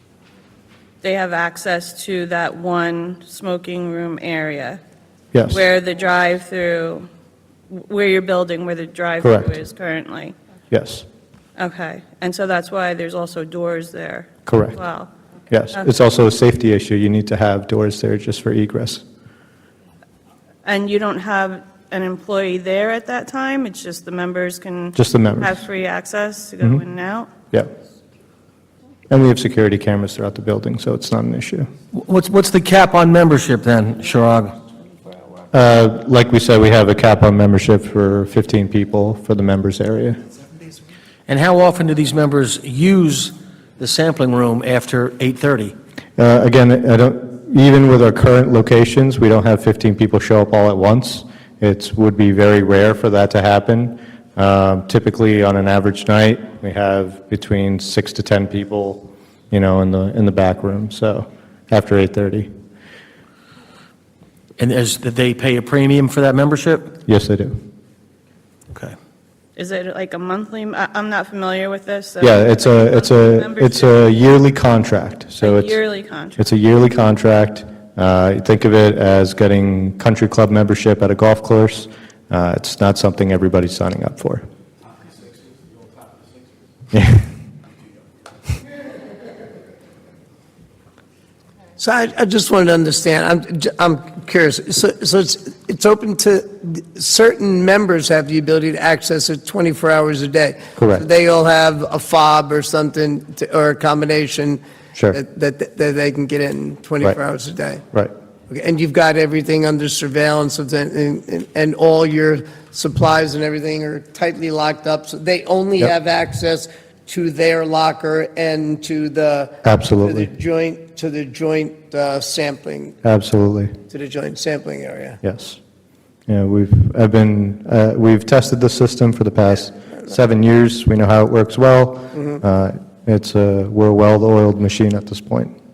they have access to that one smoking room area Yes. where the drive-through, where you're building, where the drive-through Correct. is currently. Yes. Okay, and so that's why there's also doors there. Correct. Wow. Yes. It's also a safety issue. You need to have doors there just for egress. And you don't have an employee there at that time? It's just the members can Just the members. Mm-hmm. have free access to go in and out? Yeah. And we have security cameras throughout the building, so it's not an issue. What's, what's the cap on membership then, Shirag? Uh, Like we said, we have a cap on membership for 15 people for the members area. And how often do these members use the sampling room after 8:30? Uh, Again, I don't, even with our current locations, we don't have 15 people show up all at once. It would be very rare for that to happen. Um, Typically, on an average night, we have between six to 10 people, you know, in the, in the back room, so, after 8:30. And is, did they pay a premium for that membership? Yes, they do. Okay. Is it like a monthly, I- I'm not familiar with this. so- Yeah, it's a, it's a, Membership, it's a yearly contract, so it's. Yearly contract. It's a yearly contract. Uh, you Think of it as getting country club membership at a golf course. Uh, It's not something everybody's signing up for. Yeah. So I, I just wanted to understand, I'm, j- I'm curious, so, so it's, it's open to, certain members have the ability to access it 24 hours a day? Correct. So They all have a fob or something, to- or a combination? Sure. That, that that they can get in 24 Right. hours a day? Right. Okay, And you've got everything under surveillance, of the- and, and- and all your supplies and everything are tightly locked up, so they only Yep. have access to their locker and to the... Absolutely. To the joint, to the joint uh, sampling, Absolutely. to the joint sampling area. Yes. Yeah, we've, I've been, uh, we've tested the system for the past seven years. We know how it works well. Uh, It's a, we're a well-oiled machine at this point.